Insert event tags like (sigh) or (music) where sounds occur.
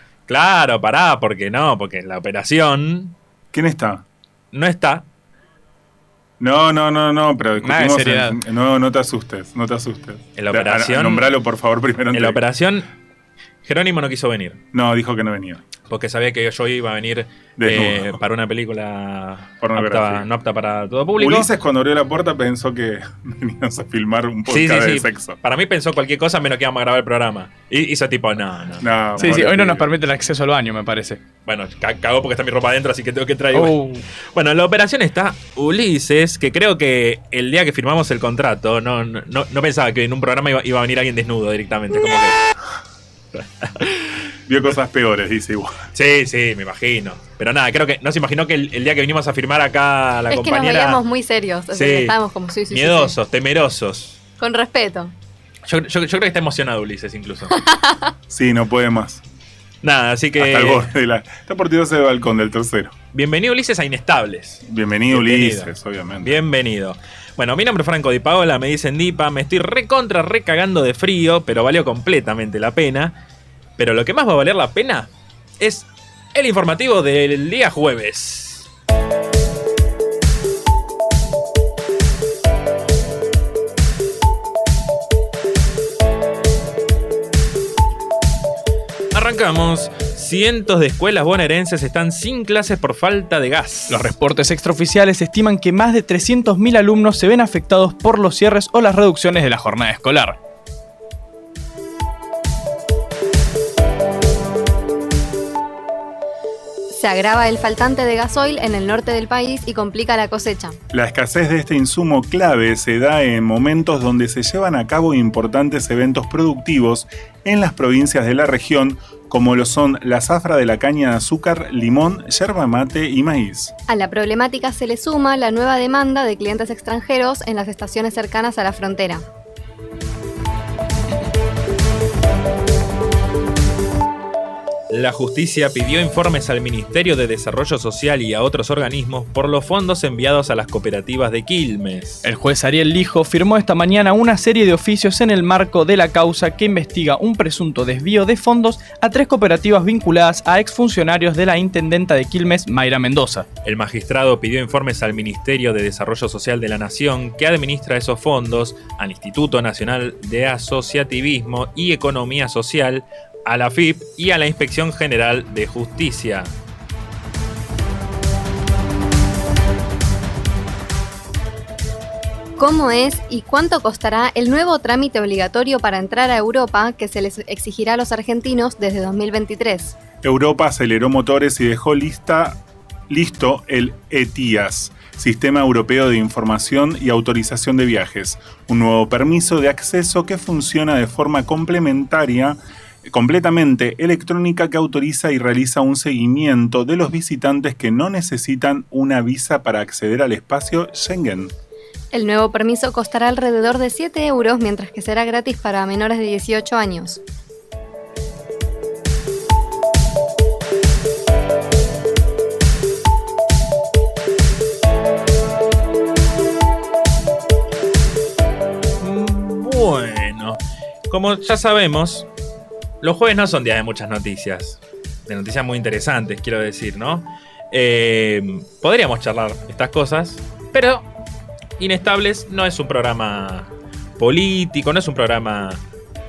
Claro, pará, porque no, porque la operación ¿Quién está? no está. No, no, no, no, pero Nada de discutimos. seriedad. en- no, no te asustes, no te asustes. En la Te- a- operación- Nombralo, por favor, primero. En antes la de- operación, Jerónimo no quiso venir. No, dijo que no venía. Porque sabía que yo iba a venir Desnudo. eh, para una película Pornográfica. apta- no apta para todo público. Ulises, cuando abrió la puerta, pensó que (laughs) veníamos a filmar un sí, podcast sí, sí. de sexo. Para mí pensó cualquier cosa menos que íbamos a grabar el programa. Y hizo tipo, no, no. No, eh, Sí, sí, pobre hoy no nos pibe. permite el acceso al baño, me parece. Bueno, ca- cagó porque está mi ropa adentro, así que tengo que traer. Oh, igual. Uh, Bueno, en la operación está Ulises, que creo que el día que firmamos el contrato, no, no, no pensaba que en un programa iba, iba a venir alguien desnudo directamente. Como que, Vio cosas peores, dice igual. (laughs) sí, sí, me imagino. Pero nada, creo que no se imaginó que el, el día que vinimos a firmar acá a la es que nos compañera. veíamos muy serios. o sea, Sí. Estábamos como sí, sí, sí, sí. miedosos, temerosos. Con respeto. Yo, yo- yo creo que está emocionado Ulises (laughs) incluso. Sí, no puede más. nada, así que. Hasta el borde de la. Está por tirarse del balcón del tercero. Bienvenido Ulises a Inestables. Bienvenido, Bienvenido. Ulises, obviamente. Bienvenido. Bueno, mi nombre es Franco Di Paola, me dicen Dipa, me estoy recontra recagando de frío, pero valió completamente la pena. Pero lo que más va a valer la pena es el informativo del día jueves. Arrancamos. Cientos de escuelas bonaerenses están sin clases por falta de gas. los reportes extraoficiales estiman que más de 300.000 alumnos se ven afectados por los cierres o las reducciones de la jornada escolar. Se agrava el faltante de gasoil en el norte del país y complica la cosecha. La escasez de este insumo clave se da en momentos donde se llevan a cabo importantes eventos productivos en las provincias de la región, como lo son la zafra de la caña de azúcar, limón, yerba mate y maíz. A la problemática se le suma la nueva demanda de clientes extranjeros en las estaciones cercanas a la frontera. La justicia pidió informes al Ministerio de Desarrollo Social y a otros organismos por los fondos enviados a las cooperativas de Quilmes. El juez Ariel Lijo firmó esta mañana una serie de oficios en el marco de la causa que investiga un presunto desvío de fondos a tres cooperativas vinculadas a exfuncionarios de la intendenta de Quilmes, Mayra Mendoza. El magistrado pidió informes al Ministerio de Desarrollo Social de la Nación, que administra esos fondos, al Instituto Nacional de Asociativismo y Economía Social, a la FIP y a la Inspección General de Justicia. ¿Cómo es y cuánto costará el nuevo trámite obligatorio para entrar a Europa que se les exigirá a los argentinos desde 2023? Europa aceleró motores y dejó lista, listo el E ETIAS, Sistema Europeo de Información y Autorización de Viajes, un nuevo permiso de acceso que funciona de forma complementaria completamente electrónica que autoriza y realiza un seguimiento de los visitantes que no necesitan una visa para acceder al espacio Schengen. El nuevo permiso costará alrededor de 7 euros, mientras que será gratis para menores de 18 años. Bueno, como ya sabemos, los jueves no son días de muchas noticias. De noticias muy interesantes, quiero decir, ¿no? Eh, podríamos charlar estas cosas, pero Inestables no es un programa político, no es un programa